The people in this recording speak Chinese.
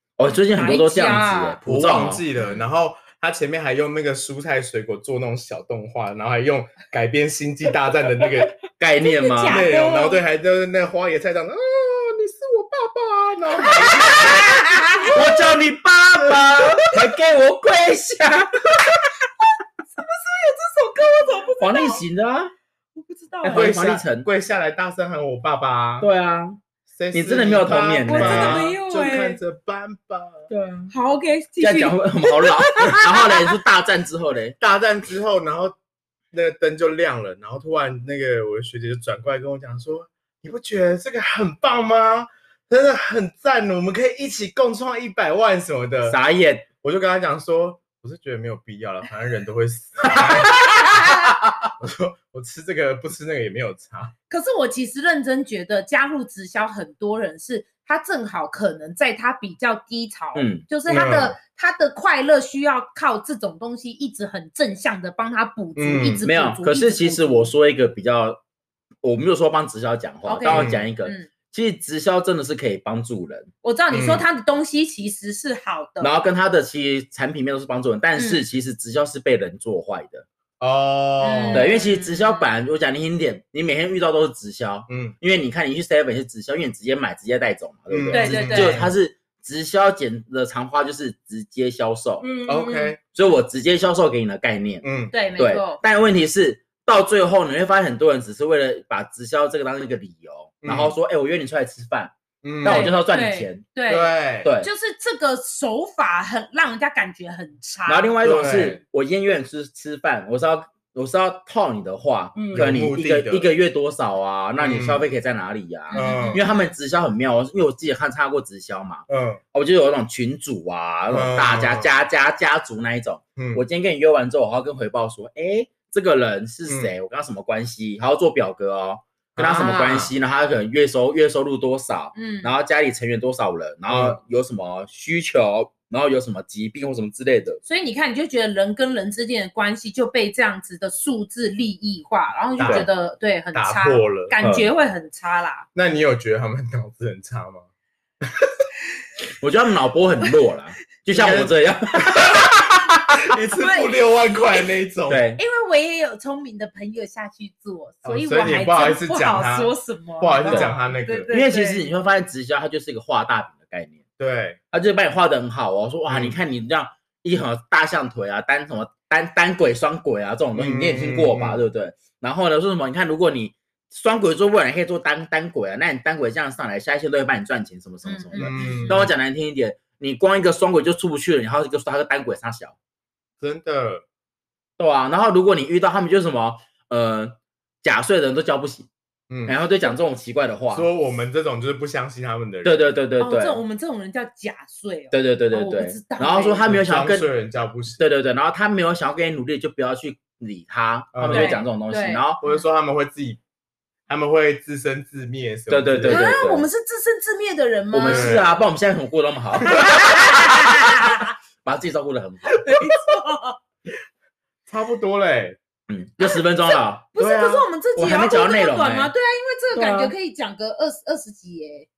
哦，最近很多都这样哪子一家欸啊，普我照忘哦记了。然后他前面还用那个蔬菜水果做那种小动画，然后还用改编《星际大战》的那个概念吗？假的内容，然后对，还就是那个花椰菜这样子，啊，你是我爸爸，然后我叫你爸爸，还给我跪下。这首歌我怎么不黄立行的啊，我不知道哎哎？跪黄立下成跪下来大声喊我爸爸。对啊，谁是你真的没有童年爸爸我真的没有就欸看着办吧。对啊，好 OK，继这样续。讲会我们好 老。然后嘞，是大战之后嘞，大战之后，然后那个灯就亮了，然后突然那个我的学姐就转过来跟我讲说：“你不觉得这个很棒吗？真的很赞，我们可以一起共创一百万什么呃的。傻眼，”我就跟她讲说：“我是觉得没有必要了，反正人都会 死。”我说：“我吃这个不吃那个也没有差。可是我其实认真觉得加入直销，很多人是他正好可能在他比较低潮，嗯，就是他的、嗯他的快乐需要靠这种东西一直很正向的帮他补足，嗯一直没有补。足可一是直其补实足我说一个比较，我没有说帮直销讲话， OK 但我讲一个，哦嗯，其实直销真的是可以帮助人，我知道你说嗯他的东西其实是好的，然后跟他的其实产品面都是帮助人，但嗯是其实直销是被人做坏的，哦，对，因为其实直销嗯本来我讲你听点，你每天遇到都是直销，嗯，因为你看你去 seven 是直销，因为你直接买直接带走嘛，对不嗯对？对对直对就它是直销简的长话就是直接销售，嗯嗯嗯 OK，所以我直接销售给你的概念，嗯对，没对错。，但问题是。到最后你会发现，很多人只是为了把直销这个当成一个理由，然后嗯说：“哎、我约你出来吃饭，嗯，那我就是要赚对你钱。对对对，就是这个手法很让人家感觉很差。然后另外一种对是我今天约你吃吃饭，我是要我是要套你的话，嗯可能有你目一的个的一个月多少啊？那你嗯消费可以在哪里呀、嗯因为他们直销很妙，哦，因为我自己也看参加过直销嘛，嗯哦我就有那种群主啊，那种大家嗯家家家族那一种。嗯，我今天跟你约完之后，我还要跟回报说，哎，这个人是嗯谁？我跟他什么关系？还要做表格哦，跟他什么关啊系？然后他可能月收月收入多少？嗯，然后家里成员多少人？然嗯后有什么需求？然后有什么疾病或什么之类的？所以你看，你就觉得人跟人之间的关系就被这样子的数字利益化，然后你就打觉得对很打差，破了。嗯感觉会很差啦。那你有觉得他们脑子很差吗？我觉得他们脑波很弱啦，就像我 这样。一次付六万块那种，，对，因为我也有聪明的朋友下去做，所以哦所以我你还不好意真思不讲好他说什么，不好意思对讲他那对个，嗯对因为其实你会发现直销它就是一个画大饼的概念，对，它啊就是把你画的很好哦，说哇，嗯你看你这样一什么大象腿啊，单什么单单轨、双轨啊这种东西，嗯你也听过吧，嗯嗯对不对？然后呢，说什么？你看，如果你双轨做不了，你可以做单单轨啊，那你单轨这样上来，下一线都会帮你赚钱，什么什么什么的。嗯那我讲难听一点，你光一个双轨就出不去了，然后一个刷个单轨差小。真的，对啊，然后如果你遇到他们就是什么呃假睡的人都叫不醒，嗯，然后就讲这种奇怪的话，说我们这种就是不相信他们的人，对对对对哦，这种我对，们这种人叫假睡哦。对对对哦对我不对知道，然后说欸他没有想要装跟，嗯睡人家不行，对对对，然后他没有想要跟你努力，就不要去理他，啊他们就会讲这种东西，嗯对然后或者说他们会自己，他们会自生自灭什么对之类对的，对对啊，对，我们是自生自灭的人吗？我们是啊，不然我们现在怎么过得那么好， 把自己照顾的很好，差不多嘞，嗯，就十分钟了， 不是对啊不是我们自己我还要没录讲到这内么容短吗？欸对啊，因为这个感觉对啊可以讲个二十二十集耶。